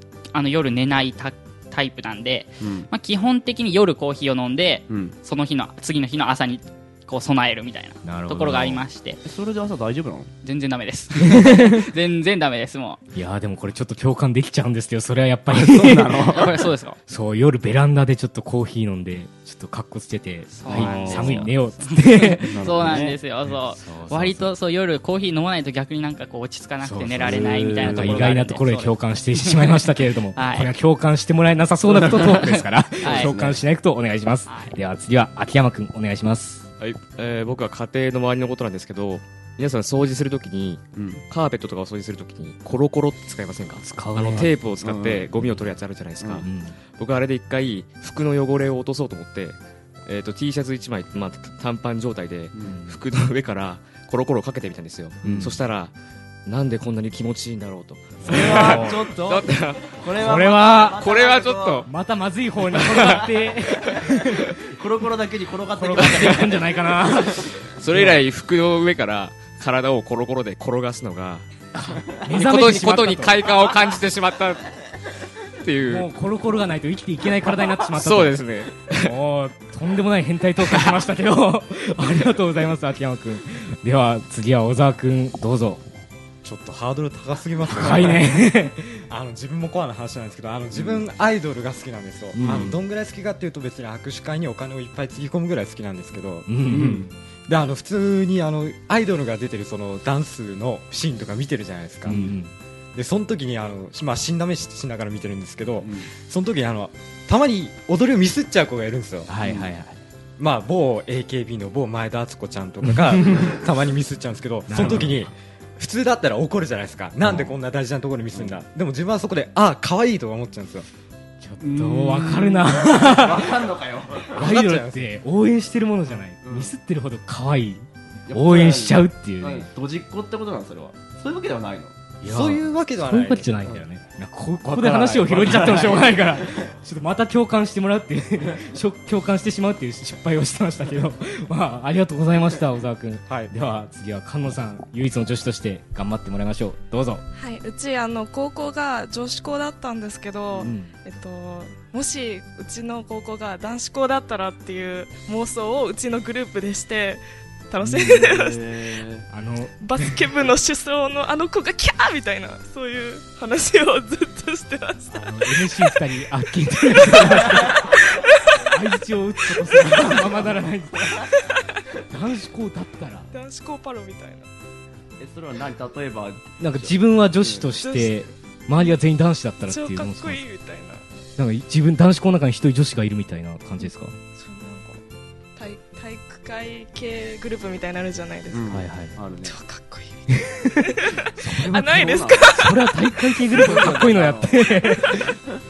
あの夜寝ないタタイプなんで、うんまあ、基本的に夜コーヒーを飲んでうんその日の次の日の朝にこう備えるみたいなるなほどところがありましてそれで朝大丈夫なの全然ダメです 全然ダメですもいやーでもこれちょっと共感できちゃうんですけどそれはやっぱり そうなのやっぱ りそうですかそう夜ベランダでちょっとコーヒー飲んでちょっとカッコつけて、うなんはでい、すよ寒い寝ようっつってうそうなんですよそう割とそう夜コーヒー飲まないと逆になんかこう落ち着かなくて寝られないみたいなところんがかあ意外るんなでところで共感してしまいましたけれども、はいこれは共感してもらえなさそうなことトークですから、はい共感しないことをお願いします、では次は秋山君お願いしますはい、えー僕は家庭の周りのことなんですけど皆さん掃除するときに、カーペットとかを掃除するときにコロコロって使いませんか使うねあのテープを使っうんうてんゴミを取るやつあるじゃないですか、うんうん僕あれで一回服の汚れを落とそうと思って、えー、と T シャツ1枚、まあ、短パン状態で服の上からコロコロかけてみたんですよ、うんそしたらなんでこんなに気持ちいいんだろうとそれはちょっとだってこれこれはこれはちょっとまたまずい方に転がってコロコロだけに転がって転がっていくんじゃないかなそれ以来服の上から体をコロコロで転がすの が目覚めてしこまったととに快感を感じてしまったっていうもうコロコロがないと生きていけない体になってしまったとそうですねもうとんでもない変態投稿しましたけど ありがとうございます秋山君では次は小沢君どうぞちょっとハードル高すぎます高 いねあの自分もコアな話なんですけどあの自分アイドルが好きなんですよ、うんあのどんぐらい好きかっていうと別に握手会にお金をいっぱいつぎ込むぐらい好きなんですけど、うんうんであの普通にあのアイドルが出てるそのダンスのシーンとか見てるじゃないですか、うんでその時にあの、まあ、死んだ目ししながら見てるんですけど、その時にあのたまに踊りをミスっちゃう子がいるんですよ。はいはいはいまあ、某 AKB の某前田敦子ちゃんとか がたまにミスっちゃうんですけどその時に普通だったら怒るじゃないですかなんでこんな大事なところにミスんだ、でも自分はそこでああ可愛いとか思っちゃうんですよちょっどうわかるなアイドルって応援してるものじゃない、ミスってるほど可愛い応援しちゃうっていうね、ドジっ子ってことなのそれはそういうわけではないのいやそういうわけではないそういうわけじゃないんだよね、いやこここで話を拾っちゃってもしょうがないからちょっとまた共感してもらうって いうしょ共感してしまうっていう失敗をしてましたけどまあありがとうございました小沢君、では次は菅野さん唯一の女子として頑張ってもらいましょうどうぞはいうちあの高校が女子校だったんですけど、うんえっと、もしうちの高校が男子校だったらっていう妄想をうちのグループでして楽しんでました、あの バスケ部の主将のあの子がキャーみたいなそういう話をずっとしてました MC2 人あっけんとしてます 相槌を打つことすらままならないんです男子校だったら男子校パロみたいなえそれは何例えばなんか自分は女子として周りは全員男子だったらっていう超かっ妄想こいいみたいななんか自分男子校の中に一人女子がいるみたいな感じですか、体体育会系グループみたいになるじゃないですか、はいはいあるね超かっこいいはあないですかそれは体育会系グループがかっこいいのやって